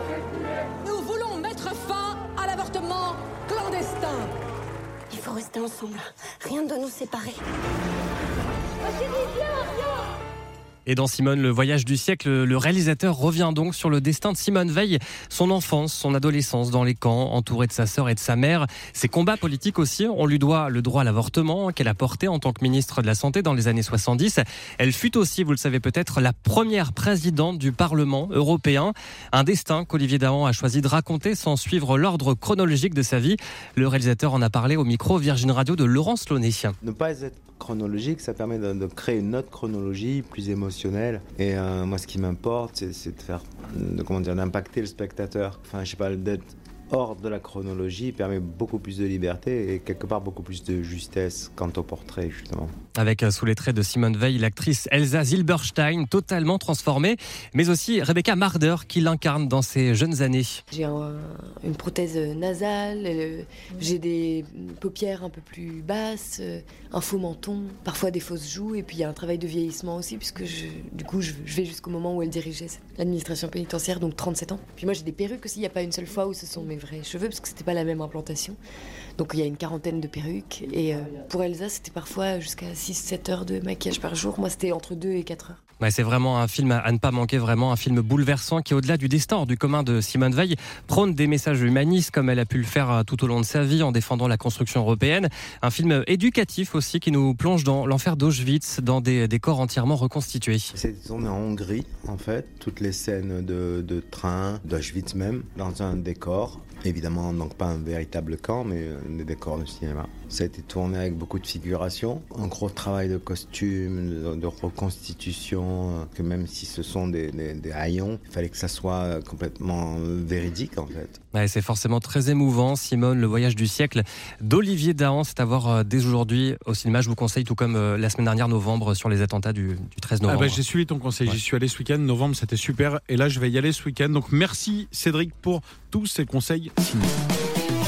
Nous voulons mettre fin à l'avortement clandestin. Il faut rester ensemble. Rien ne doit nous séparer. Et dans Simone, le voyage du siècle, le réalisateur revient donc sur le destin de Simone Veil, son enfance, son adolescence dans les camps, entourée de sa sœur et de sa mère, ses combats politiques aussi. On lui doit le droit à l'avortement qu'elle a porté en tant que ministre de la Santé dans les années 70. Elle fut aussi, vous le savez peut-être, la première présidente du Parlement européen. Un destin qu'Olivier Dahan a choisi de raconter sans suivre l'ordre chronologique de sa vie. Le réalisateur en a parlé au micro Virgin Radio de Laurence Launay. Chronologique, ça permet de, de créer une autre chronologie plus émotionnelle. Et euh, moi, ce qui m'importe, c'est, de faire, de, comment dire, d'impacter le spectateur. Enfin, je sais pas, d'être hors de la chronologie permet beaucoup plus de liberté et quelque part beaucoup plus de justesse quant au portrait, justement. Avec euh, sous les traits de Simone Veil l'actrice Elsa Zilberstein, totalement transformée, mais aussi Rebecca Marder qui l'incarne dans ses jeunes années. J'ai un- une prothèse nasale, euh, j'ai des paupières un peu plus basses, euh, un faux menton, parfois des fausses joues, et puis il y a un travail de vieillissement aussi, puisque je, du coup je, je vais jusqu'au moment où elle dirigeait l'administration pénitentiaire, donc 37 ans. Puis moi j'ai des perruques aussi, il n'y a pas une seule fois où ce sont mes vrais cheveux, parce que c'était pas la même implantation. Donc il y a une quarantaine de perruques, et euh, pour Elsa c'était parfois jusqu'à 6-7 heures de maquillage par jour, moi c'était entre 2 et 4 heures. Ouais, c'est vraiment un film à ne pas manquer, vraiment un film bouleversant qui, au-delà du destin hors du commun de Simone Veil, prône des messages humanistes comme elle a pu le faire euh, tout au long de sa vie en défendant la construction européenne. Un film éducatif aussi qui nous plonge dans l'enfer d'Auschwitz, dans des décors entièrement reconstitués. C'est tourné en Hongrie, en fait. Toutes les scènes de, de train, d'Auschwitz même, dans un décor. Évidemment, donc pas un véritable camp, mais euh, des décors de cinéma. Ça a été tourné avec beaucoup de figuration, un gros travail de costume, de, de reconstitution, que même si ce sont des, des, des haillons, il fallait que ça soit complètement véridique, en fait. Ouais, c'est forcément très émouvant. Simone, le voyage du siècle d'Olivier Dahan, c'est à voir euh, dès aujourd'hui au cinéma. Je vous conseille, tout comme euh, la semaine dernière, novembre, sur les attentats du, du 13 Ah novembre. bah, j'ai suivi ton conseil, Ouais. j'y suis allé ce week-end, novembre c'était super et là je vais y aller ce week-end. Donc merci Cédric pour tous ces conseils ciné.